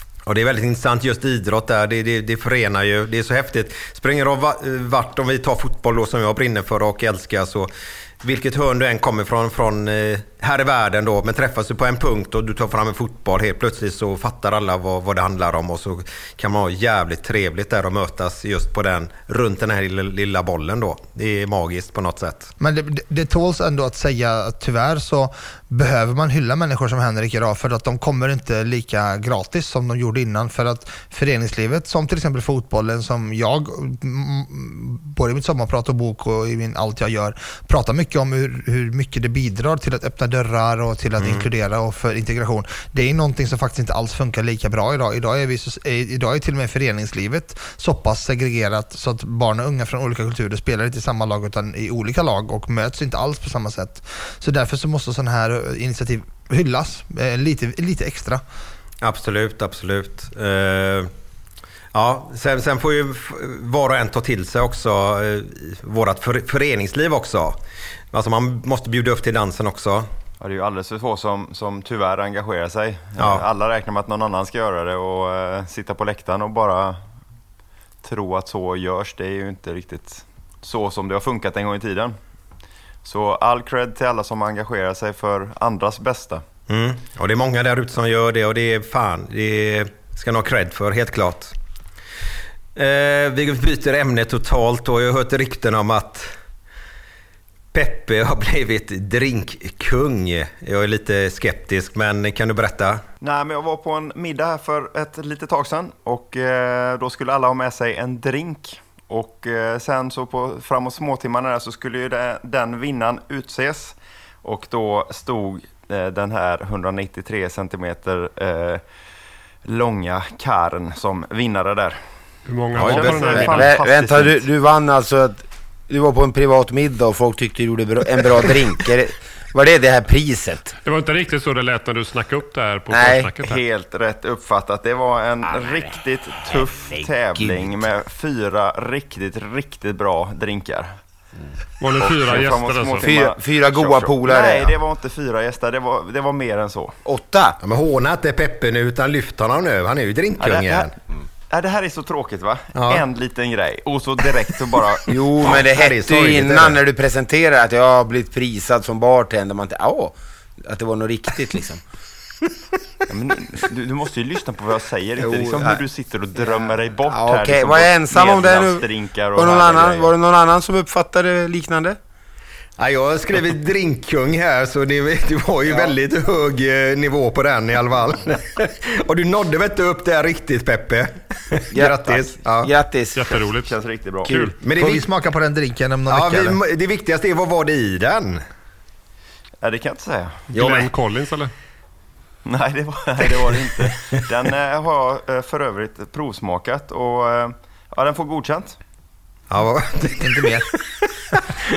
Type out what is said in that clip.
och det är väldigt intressant just idrott där. Det, det, det förenar ju. Det är så häftigt. Springer av va- vart, om vi tar fotboll då som jag brinner för och älskar så vilket hörn du än kommer från, från eh, här i världen då, men träffas du på en punkt och du tar fram en fotboll helt plötsligt så fattar alla vad, vad det handlar om och så kan man ha jävligt trevligt där och mötas just på den, runt den här lilla, lilla bollen då. Det är magiskt på något sätt. Men det, det, det tåls ändå att säga att tyvärr så behöver man hylla människor som Henrik idag för att de kommer inte lika gratis som de gjorde innan. För att föreningslivet, som till exempel fotbollen, som jag, mm, både i mitt sommarprat och bok och i min allt jag gör, pratar mycket om hur, hur mycket det bidrar till att öppna dörrar och till att inkludera och för integration. Det är någonting som faktiskt inte alls funkar lika bra idag. Idag är, vi så, idag är till och med föreningslivet så pass segregerat så att barn och unga från olika kulturer spelar inte i samma lag utan i olika lag och möts inte alls på samma sätt. Så därför så måste sådana här eh, initiativ hyllas eh, lite, lite extra. Absolut, absolut. Eh, ja, sen, sen får ju var och en ta till sig också uh, vårt för, föreningsliv också. Alltså man måste bjuda upp till dansen också. Ja, det är ju alldeles för få som, som tyvärr engagerar sig. Ja. Eh, Alla räknar med att någon annan ska göra det och eh, sitta på läktaren och bara tro att så görs. Det är ju inte riktigt så som det har funkat en gång i tiden. Så all cred till alla som engagerar sig för andras bästa. Mm. Och det är många där ute som gör det och det är fan, det ska nog ha cred för, helt klart. Eh, vi byter ämne totalt och jag har hört rykten om att Peppe har blivit drinkkung. Jag är lite skeptisk, men kan du berätta? Nej, men jag var på en middag här för ett litet tag sedan och eh, då skulle alla ha med sig en drink. Och eh, sen så på framåt småtimmarna där så skulle ju det, den vinnaren utses. Och då stod eh, den här 193 centimeter långa karen som vinnare där. Hur många Ja, var det Vänta, du, du vann alltså att du var på en privat middag och folk tyckte du gjorde en bra drink. Är det, var det det här priset? Det var inte riktigt så det lät när du snackade upp det här på Nej. Här. Helt rätt uppfattat. Det var en riktigt tuff tävling med fyra riktigt, riktigt bra drinkar. Var det fyra Och gäster alltså? Fyra- fyra goa polare, Nej, ja. det var inte fyra gäster. Det var, det var mer än så. Åtta? Ja, men håna inte Peppe nu, utan lyft honom nu. Han är ju Ja, det, drinkkungen. här, ja, det här är så tråkigt va? Ja. En liten grej och så direkt så bara... Jo, men det hette ju innan när du presenterade att jag har blivit prisad som bartender. Man tänkte, ja, att det var något riktigt liksom. Ja, du, du måste ju lyssna på vad jag säger, Jo, inte liksom hur du sitter och drömmer dig bort Ja, här. Okej, liksom, var jag ensam om det nu? Var, någon annan, grejer. var det någon annan som uppfattade liknande? Ja, jag har skrivit drinkkung här, så det, det var ju väldigt hög eh, nivå på den i alla fall. Och du nådde väl inte upp där riktigt Peppe? Grattis. Ja. Grattis. Jätteroligt. Känns riktigt bra. Kul. Men det, Får vi smaka på den drinken om någon ja, vecka? vi, det viktigaste är vad var det i den? Ja, det kan jag inte säga. Ja, Glenn men- Collins eller? Nej, det var, nej, det, var det inte. Den eh, har jag eh, för övrigt provsmakat och ja, den får godkänt. Ja, vad, Inte mer.